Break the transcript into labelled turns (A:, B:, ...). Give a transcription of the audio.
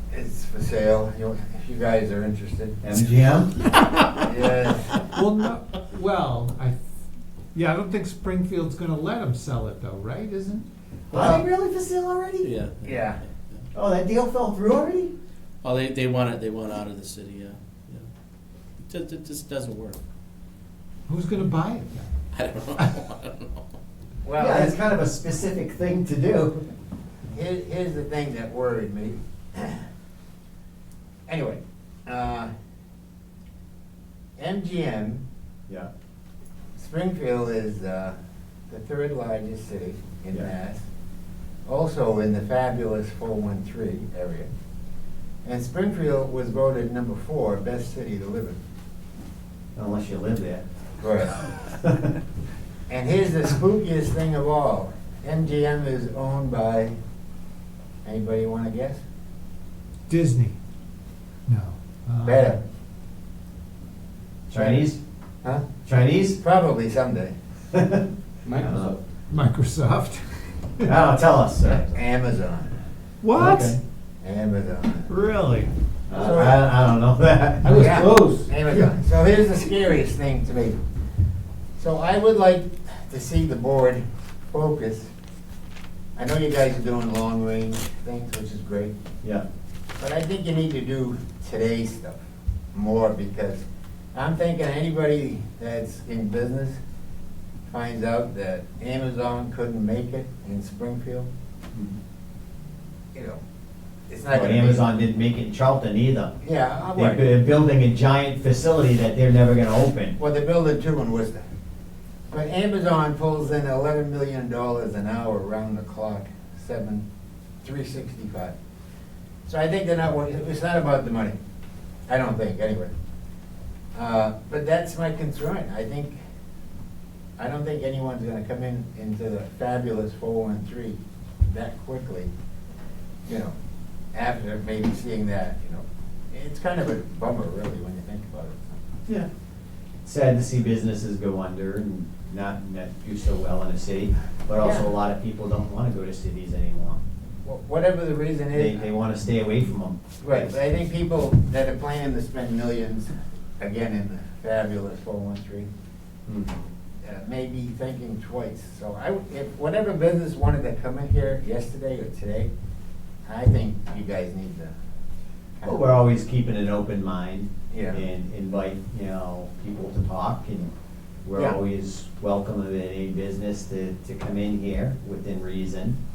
A: It's for sale. You, if you guys are interested.
B: MGM?
A: yes.
C: Well, no, well, I, yeah, I don't think Springfield's gonna let them sell it though, right, isn't?
B: Are they really for sale already?
D: Yeah.
A: Yeah.
B: Oh, that deal fell through already?
D: Oh, they, they want it, they want out of the city, yeah, yeah. It just, it just doesn't work.
C: Who's gonna buy it then?
D: I don't know, I don't know.
A: Well,
B: Yeah, that's kind of a specific thing to do.
A: Here, here's the thing that worried me. anyway, uh, MGM,
B: Yeah.
A: Springfield is uh, the third largest city in
B: Yeah.
A: Mass, also in the fabulous 413 area. And Springfield was voted number four best city to live in.
B: Unless you live there.
A: And here's the spookiest thing of all MGM is owned by, anybody want to guess?
C: Disney? No. Uh,
A: Better.
B: Chinese?
A: Huh?
B: Chinese?
A: Probably someday.
B: Microsoft.
C: Microsoft.
B: Oh, tell us, sir.
A: Amazon.
C: What?
B: Okay.
A: Amazon.
C: Really?
B: Uh, I, I don't know that.
A: I was
B: Yeah.
A: close. Amazon. So here's the scariest thing to me. So I would like to see the board focus. I know you guys are doing long range things, which is great,
B: Yeah,
A: but I think you need to do today's stuff more because I'm thinking anybody that's in business finds out that Amazon couldn't make it in Springfield, Mm-hmm. you know, it's not
B: but
A: gonna be.
B: Oh, Amazon didn't make it in Charlton either.
A: Yeah,
B: They're,
A: I worry.
B: they're building a giant facility that they're never gonna open.
A: Well, they're building two in Worcester. But Amazon pulls in eleven million dollars an hour round the clock, seven, three sixty-five. So I think they're not, wor- it's not about the money, I don't think, anyway. Uh, but that's my concern, I think, I don't think anyone's gonna come in into the fabulous four-one-three that quickly, you know, after maybe seeing that, you know. It's kind of a bummer, really, when you think about it.
B: Yeah. Sad to see businesses go under and not, not do so well in a city, but also
A: Yeah.
B: a lot of people don't wanna go to cities anymore.
A: Wh- Whatever the reason
B: They,
A: is.
B: they wanna stay away from them.
A: Right, but I think people that are planning to spend millions, again, in the fabulous four one three, Mm-hmm. uh, may be thinking twice. So I, would- if, whatever business wanted to come in here yesterday or today, I think you guys need to.
B: But we're always keeping an open mind.
A: Yeah.
B: And invite, you know, people to talk, and we're
A: Yeah.
B: always welcome of any business to, to come in here within reason.